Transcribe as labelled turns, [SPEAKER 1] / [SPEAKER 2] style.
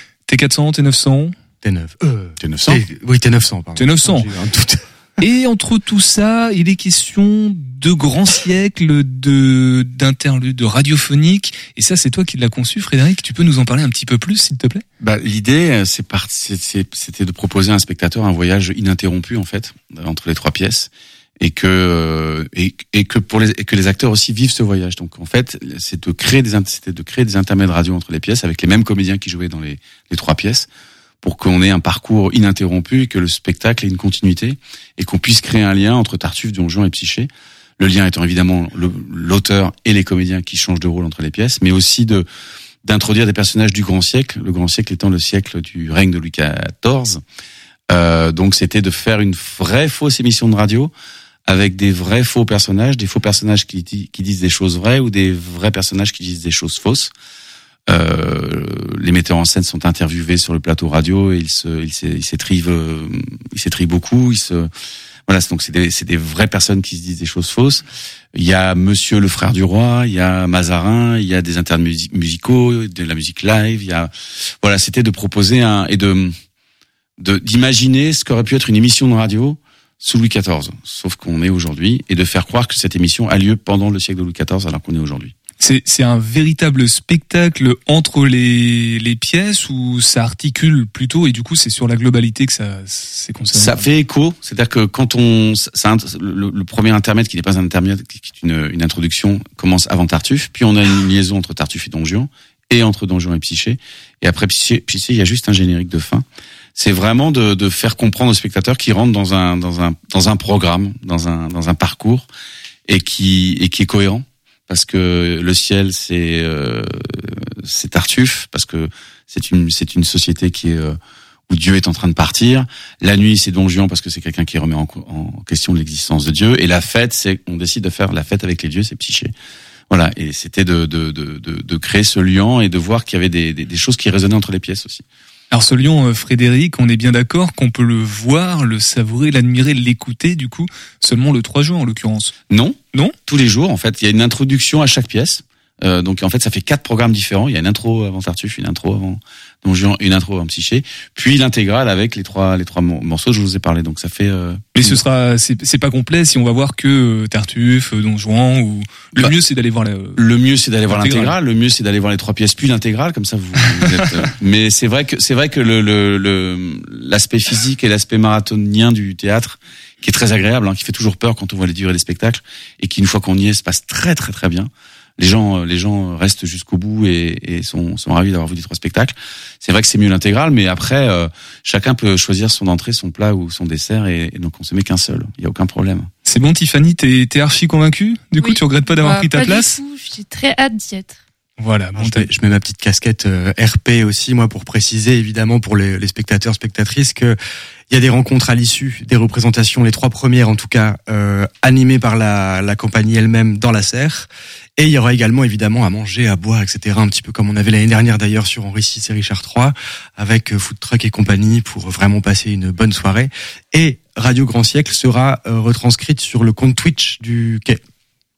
[SPEAKER 1] T400, T900
[SPEAKER 2] T9. Euh,
[SPEAKER 3] T900
[SPEAKER 2] T- Oui, T900, pardon.
[SPEAKER 1] T900. Et entre tout ça, il est question de grands siècles, de d'interludes radiophoniques. Et ça, c'est toi qui l'as conçu, Frédéric. Tu peux nous en parler un petit peu plus, s'il te plaît?
[SPEAKER 3] Bah, l'idée, euh, c'était de proposer à un spectateur un voyage ininterrompu en fait entre les trois pièces et que euh, et, et que pour les et que les acteurs aussi vivent ce voyage. Donc en fait, c'est de créer des c'était de créer des intermèdes radio entre les pièces avec les mêmes comédiens qui jouaient dans les, les trois pièces pour qu'on ait un parcours ininterrompu que le spectacle ait une continuité et qu'on puisse créer un lien entre Tartuffe, Don et Psyché. Le lien étant évidemment l'auteur et les comédiens qui changent de rôle entre les pièces, mais aussi d'introduire des personnages du grand siècle, le grand siècle étant le siècle du règne de Louis XIV. Euh, donc c'était de faire une vraie fausse émission de radio avec des vrais faux personnages, des faux personnages qui disent des choses vraies ou des vrais personnages qui disent des choses fausses. Euh, les metteurs en scène sont interviewés sur le plateau radio et ils se, ils s'é- ils s'étrivent, euh, ils s'étrivent beaucoup. Ils se, voilà, donc c'est des, c'est des vraies personnes qui se disent des choses fausses. Il y a Monsieur le frère du roi, il y a Mazarin, il y a des internes musi- musicaux, de la musique live. Il y a, voilà, c'était de proposer un et de- d'imaginer ce qu'aurait pu être une émission de radio sous Louis XIV, sauf qu'on est aujourd'hui, et de faire croire que cette émission a lieu pendant le siècle de Louis XIV alors qu'on est aujourd'hui.
[SPEAKER 1] C'est un véritable spectacle entre les, les pièces ou ça articule plutôt et du coup c'est sur la globalité que ça c'est concerné?
[SPEAKER 3] Ça fait écho, c'est-à-dire que quand on, le premier intermède qui n'est pas un intermède, qui est une, une introduction, commence avant Tartuffe, puis on a une liaison entre Tartuffe et Don Juan, et entre Don Juan et Psyché, et après Psyché, Psyché, il y a juste un générique de fin. C'est vraiment de, de faire comprendre aux spectateurs qui rentrent dans un dans un dans un programme, dans un dans un parcours, et qui et qui est cohérent, parce que le ciel c'est euh, c'est Tartuffe, parce que c'est une c'est une société qui est euh, où Dieu est en train de partir. La nuit, c'est Don Juan parce que c'est quelqu'un qui remet en, question l'existence de Dieu. Et la fête, c'est on décide de faire la fête avec les dieux, c'est Psyché. Voilà, et c'était de, de, de, de, de créer ce lien et de voir qu'il y avait des, des choses qui résonnaient entre les pièces aussi.
[SPEAKER 1] Alors ce lion, euh, Frédéric, on est bien d'accord qu'on peut le voir, le savourer, l'admirer, l'écouter, du coup, seulement le 3 juin en l'occurrence.
[SPEAKER 3] Non,
[SPEAKER 1] non?
[SPEAKER 3] Tous les jours, en fait, il y a une introduction à chaque pièce. Euh, donc en fait, ça fait quatre programmes différents. Il y a une intro avant Tartuffe, une intro avant Don Juan, une intro avant Psyché, puis l'intégrale avec les trois les trois mor- morceaux que je vous ai parlé. Donc ça fait. euh,
[SPEAKER 1] Mais ce sera, c'est pas complet si on va voir que euh, Tartuffe, euh, Don Juan ou le
[SPEAKER 3] Bah,
[SPEAKER 1] mieux c'est d'aller voir la.
[SPEAKER 3] Le mieux c'est d'aller voir
[SPEAKER 1] L'intégrale.
[SPEAKER 3] le mieux c'est d'aller voir les trois pièces puis l'intégrale comme ça vous, vous êtes euh, mais c'est vrai que c'est vrai que le le- le- l'aspect physique et l'aspect marathonien du théâtre qui est très agréable hein, qui fait toujours peur quand on voit les durées des spectacles et qui une fois qu'on y est se passe très très très bien. Les gens euh, les gens restent jusqu'au bout et, et sont sont ravis d'avoir vu les trois spectacles. C'est vrai que c'est mieux l'intégrale mais après euh, chacun peut choisir son entrée, son plat ou son dessert et, et donc on se met qu'un seul. Il y a aucun problème.
[SPEAKER 1] C'est bon, Tiffany, t'es t'es archi convaincu Du coup,
[SPEAKER 4] Oui.
[SPEAKER 1] tu regrettes pas d'avoir
[SPEAKER 4] Bah,
[SPEAKER 1] pris ta
[SPEAKER 4] pas du
[SPEAKER 1] place?
[SPEAKER 4] tout, J'ai très hâte d'y être.
[SPEAKER 1] Voilà, bon,
[SPEAKER 2] je, mets, je mets ma petite casquette euh, RP aussi, moi, pour préciser évidemment pour les, les spectateurs, spectatrices, que il y a des rencontres à l'issue, des représentations, les trois premières en tout cas, euh, animées par la, la compagnie elle-même dans la serre. Et il y aura également évidemment à manger, à boire, etc. Un petit peu comme on avait l'année dernière d'ailleurs sur Henri VI et Richard III, avec euh, food truck et compagnie pour vraiment passer une bonne soirée. Et Radio Grand Siècle sera euh, retranscrite sur le compte Twitch du quai.